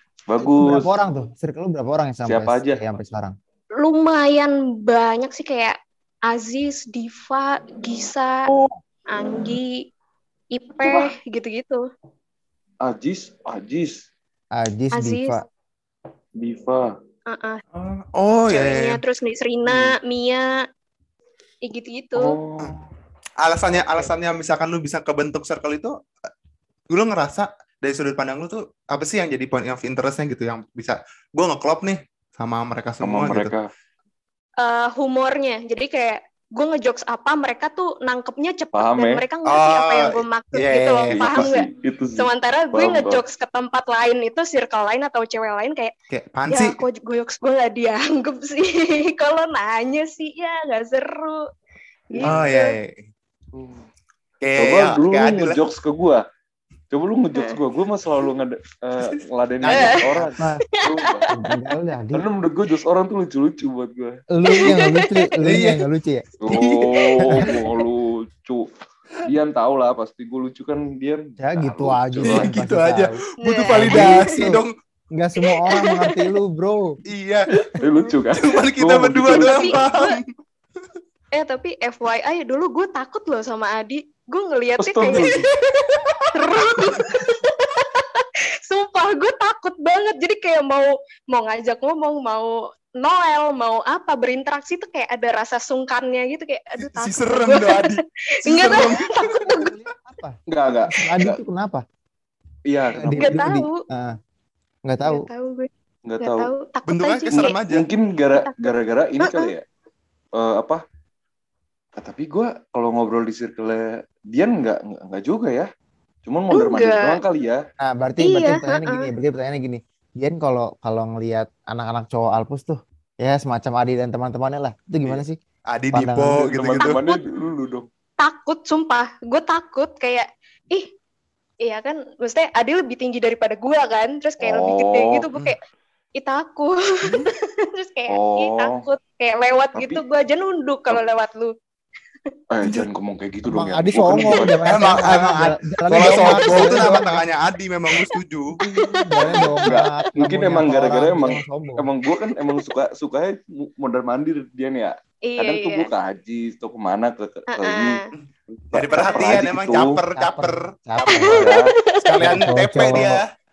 Bagus. Berapa orang tuh? Circle lu berapa orang yang sampai Siapa aja? sampai sekarang? lumayan banyak sih kayak Aziz, Diva, Gisa, Anggi, Ipe gitu-gitu. Ajis, Ajis, Aziz. Diva. Diva. Uh-uh, Oh ya. ceweknya ya. terus nih Serina, Mia, ya gitu-gitu. Oh. Alasannya alasannya misalkan lu bisa kebentuk circle itu lu ngerasa dari sudut pandang lu tuh apa sih yang jadi point of interestnya gitu yang bisa gue ngeklop nih sama mereka Sama semua gitu. mereka. Eh, humornya, jadi kayak gue ngejokes apa mereka tuh nangkepnya cepet Paham dan ya? mereka ngerti apa yang Oh, gue maksud iya, gitu loh, iya, iya. paham itu sih, nggak? Sementara gue Paham, ngejokes ke tempat lain itu circle lain atau cewek lain kayak Kayak apaan ya sih? kok gue jokes gue nggak dianggap sih kalau nanya sih ya nggak seru gitu. Oh iya. Iya. Kayak Coba ya, dulu lu ngejokes ke gua. Coba lu ngejokes gua. Gua mah selalu ngade, eh, ngeladenin Eh. orang. Nah, enggak. Karena menurut gua jokes orang tuh lucu-lucu buat gua. Lu yang nggak lucu, lu Iya. yang nggak lucu ya. Oh, mau lucu. Dian tau lah pasti gua lucu kan Dian. Ya Nah, gitu lucu aja. Dian Gitu aja. tahu. Butuh Nah, validasi Gitu. dong. Nggak semua orang mengerti lu, bro. Iya. Eh, lucu kan? Cuman kita berdua doang paham. Eh tapi FYI dulu gue takut loh sama Adi gue ngeliatnya kayak seru sumpah gue takut banget jadi kayak mau mau ngajak ngomong mau Noel mau apa berinteraksi tuh kayak ada rasa sungkannya gitu kayak aduh takut Si serem doh Adi. Si Enggak serem. takut tuh gue Apa? Enggak, enggak. Adi itu kenapa? Iya, kenapa? Nggak di- tahu. Ah, nggak tahu. nggak tahu gue Enggak nggak tahu. tahu takut Bentuknya aja kayak serem aja. Mungkin gara gara-gara ini kali ya. Eh, apa? Ah, tapi gua kalau ngobrol di circle Dian enggak enggak, enggak juga ya. Cuman mondar-mandir Enggak. doang kali ya. Nah, berarti Iya, berarti pertanyaannya uh-uh. gini, berarti pertanyaannya gini. Dian kalau kalau ngelihat anak-anak cowok Alpus tuh, ya semacam Adi dan teman-temannya lah. Itu gimana sih? Adi Pandangan Dipo lu, gitu-gitu. Teman-temannya dulu dong. takut sumpah gue takut kayak ih iya kan maksudnya Adi lebih tinggi daripada gue kan terus kayak lebih gede Oh. gitu gue kayak ih takut terus kayak ih Oh. takut kayak lewat Tapi- gitu gue aja nunduk kalau lewat lu Eh, jangan ngomong kayak gitu dong Emang ya. Adi Gua kan Emang- emang Kalau sombong itu nama tangannya Adi memang gue setuju. Mungkin emang gara-gara emang-. Emang gue kan emang suka sukanya mondar mandir Dian ya. iya Kadang tuh iya gue ke Haji, tuh ke mana ke, ke, ke ini. Jadi Caper perhatian aja emang gitu. caper, caper. Caper, Ya. Sekalian TP dia.